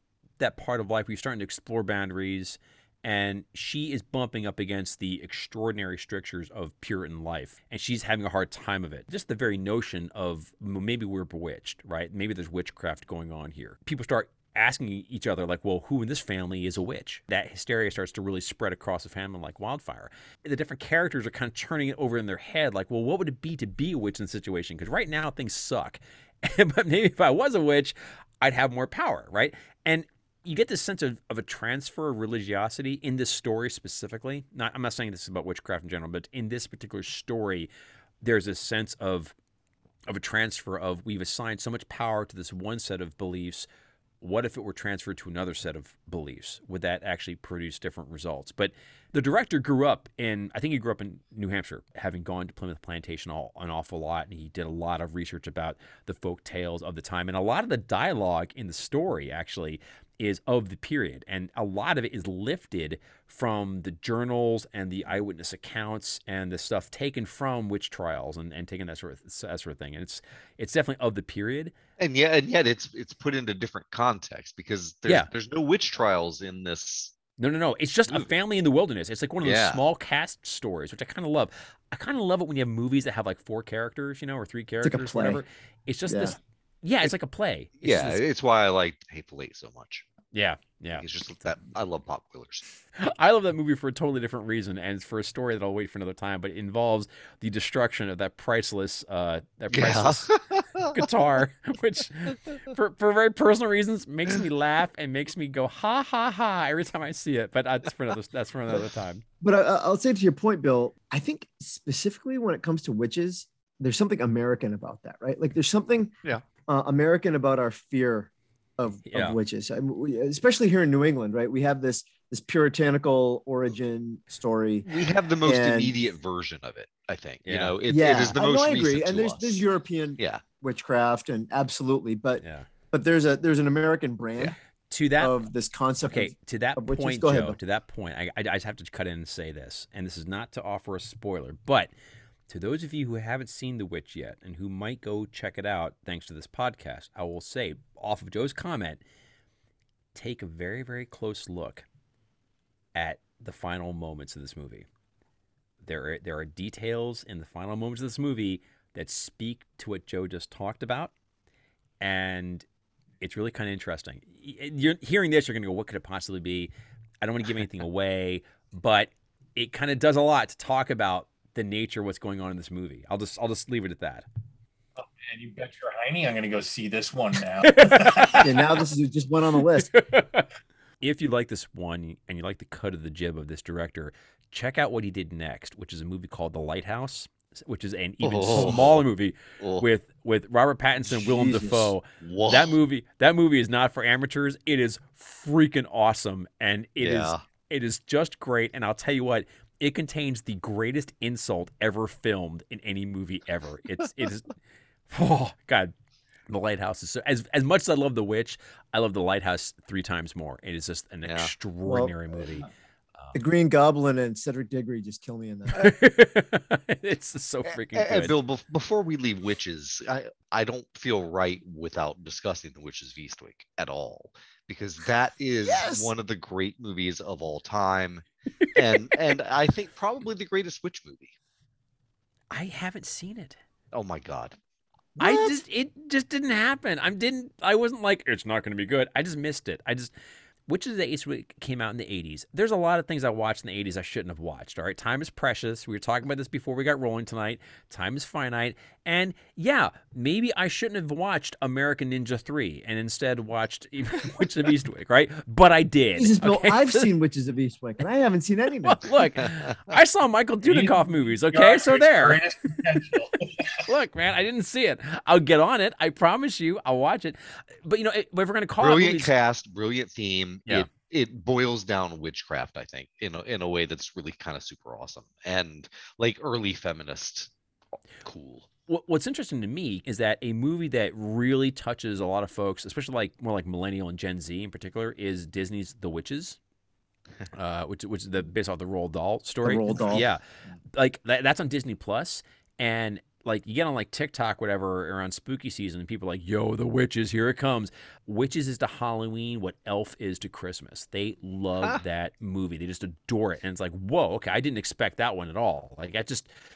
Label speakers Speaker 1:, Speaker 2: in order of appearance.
Speaker 1: that part of life where you're starting to explore boundaries and she is bumping up against the extraordinary strictures of puritan life and she's having a hard time of it. Just the very notion of maybe we're bewitched right? Maybe there's witchcraft going on here. People start asking each other like well who in this family is a witch? That hysteria starts to really spread across the family like wildfire. The different characters are kind of turning it over in their head like well what would it be to be a witch in the situation? Because right now things suck. But maybe if I was a witch, I'd have more power, right? And you get this sense of, of a transfer of religiosity in this story specifically. Not, I'm not saying this is about witchcraft in general, but in this particular story, there's a sense of of a transfer of we've assigned so much power to this one set of beliefs. What if it were transferred to another set of beliefs? Would that actually produce different results? But the director grew up in, I think he grew up in New Hampshire, having gone to Plymouth Plantation all, an awful lot. And he did a lot of research about the folk tales of the time. And a lot of the dialogue in the story actually is of the period. And a lot of it is lifted from the journals and the eyewitness accounts and the stuff taken from witch trials and, and taken that sort of that sort of thing. And it's it's definitely of the period.
Speaker 2: and yet and yet it's it's put into different context because there's
Speaker 1: Yeah.
Speaker 2: there's no witch trials in this
Speaker 1: No, no, no. It's just a family in the wilderness. It's like one of those
Speaker 2: Yeah.
Speaker 1: small cast stories, which I kind of love. I kind of love it when you have movies that have like four characters, you know, or three
Speaker 3: like a
Speaker 1: characters,
Speaker 3: play.
Speaker 1: whatever. It's just
Speaker 3: Yeah.
Speaker 1: this. Yeah, it's like a play. It's
Speaker 2: yeah
Speaker 1: just this-
Speaker 2: it's why i like hateful eight so much
Speaker 1: yeah, yeah.
Speaker 2: it's just that i love pop quizzers
Speaker 1: I love that movie for a totally different reason, and it's for a story that I'll wait for another time. But it involves the destruction of that priceless, uh, that priceless guitar, which, for for very personal reasons, makes me laugh and makes me go ha ha ha every time I see it. But that's for another. That's for another time.
Speaker 3: But I, I'll say to your point, Bill, I think specifically when it comes to witches, there's something American about that, right? Like there's something
Speaker 2: Yeah.
Speaker 3: Uh, American about our fear of,
Speaker 1: Yeah.
Speaker 3: of witches, I mean, we- especially here in New England, right? We have this this puritanical origin story.
Speaker 2: we have the most
Speaker 3: And-
Speaker 2: immediate version of it i think you know it,
Speaker 3: yeah,
Speaker 2: it is the
Speaker 3: I-
Speaker 2: most
Speaker 3: no, I
Speaker 2: recent
Speaker 3: agree. And there's
Speaker 2: us.
Speaker 3: there's European
Speaker 2: yeah
Speaker 3: witchcraft, and absolutely, but
Speaker 1: Yeah.
Speaker 3: but there's a there's an American brand
Speaker 2: Yeah.
Speaker 1: To that
Speaker 3: of this concept.
Speaker 1: Okay,
Speaker 3: Of,
Speaker 1: to that
Speaker 3: of witches.
Speaker 1: point,
Speaker 3: Go ahead,
Speaker 1: Joe.
Speaker 3: Bill.
Speaker 1: To that point, I, I, I just have to cut in and say this, and this is not to offer a spoiler, but to those of you who haven't seen The Witch yet and who might go check it out thanks to this podcast, I will say, off of Joe's comment, take a very, very close look at the final moments of this movie. There are, there are details in the final moments of this movie that speak to what Joe just talked about, and it's really kind of interesting. You're hearing this, you're going to go, "What could it possibly be?" I don't want to give anything away, but it kind of does a lot to talk about the nature of what's going on in this movie. I'll just I'll just leave it at that.
Speaker 4: Oh, and you bet your hiney, I'm going to go see this one now.
Speaker 3: yeah, now this is just one on the list.
Speaker 1: if you like this one and you like the cut of the jib of this director, check out what he did next, which is a movie called The Lighthouse, which is an even
Speaker 2: Oh.
Speaker 1: smaller movie
Speaker 2: Oh,
Speaker 1: with with Robert Pattinson, and Willem Dafoe.
Speaker 2: whoa.
Speaker 1: That movie that movie is not for amateurs. It is freaking awesome and it is
Speaker 2: yeah
Speaker 1: it is just great and I'll tell you what it contains the greatest insult ever filmed in any movie ever. It's it is oh god the lighthouse is so as as much as I love the witch I love the lighthouse three times more. It is just an
Speaker 2: Yeah.
Speaker 1: extraordinary movie. Um,
Speaker 3: The Green Goblin and Cedric Diggory just kill me in that.
Speaker 1: it's so freaking
Speaker 2: And, and
Speaker 1: good.
Speaker 2: Bill, before we leave witches, I I don't feel right without discussing the Witches of Eastwick at all because that is
Speaker 3: Yes!
Speaker 2: one of the great movies of all time, and and I think probably the greatest witch movie.
Speaker 1: I haven't seen it.
Speaker 2: Oh my god!
Speaker 1: I just it just didn't happen. I didn't. I wasn't like it's not going to be good. I just missed it. I just. Witches of the Eastwick came out in the 80s. There's a lot of things I watched in the 80s I shouldn't have watched. All right. Time is precious. We were talking about this before we got rolling tonight. Time is finite. And yeah, maybe I shouldn't have watched American Ninja 3 and instead watched Witches of Eastwick, right? But I did.
Speaker 3: Jesus, Bill,
Speaker 1: okay?
Speaker 3: I've seen Witches of Eastwick and I haven't seen any
Speaker 1: Well, look, I saw Michael Dudikoff movies, okay? So there. Look, man, I didn't see it. I'll get on it. I promise you. I'll watch it. But you know, if we're going to call it
Speaker 2: brilliant
Speaker 1: movies,
Speaker 2: cast, brilliant theme.
Speaker 1: Yeah.
Speaker 2: It it boils down witchcraft, I think, in a in a way that's really kind of super awesome and like early feminist, cool.
Speaker 1: what's interesting to me is that a movie that really touches a lot of folks, especially like more like millennial and Gen Z in particular, is Disney's The Witches. Uh, which which is the based off the Roald Dahl story.
Speaker 3: Roald Dahl.
Speaker 1: Yeah, like that, that's on Disney Plus, and like you get on like TikTok, whatever, around spooky season, and people are like, "Yo, the witches, here it comes." Witches is to Halloween what Elf is to Christmas. They love
Speaker 2: Ah.
Speaker 1: that movie. They just adore it, and it's like, whoa, okay, I didn't expect that one at all. Like, I just,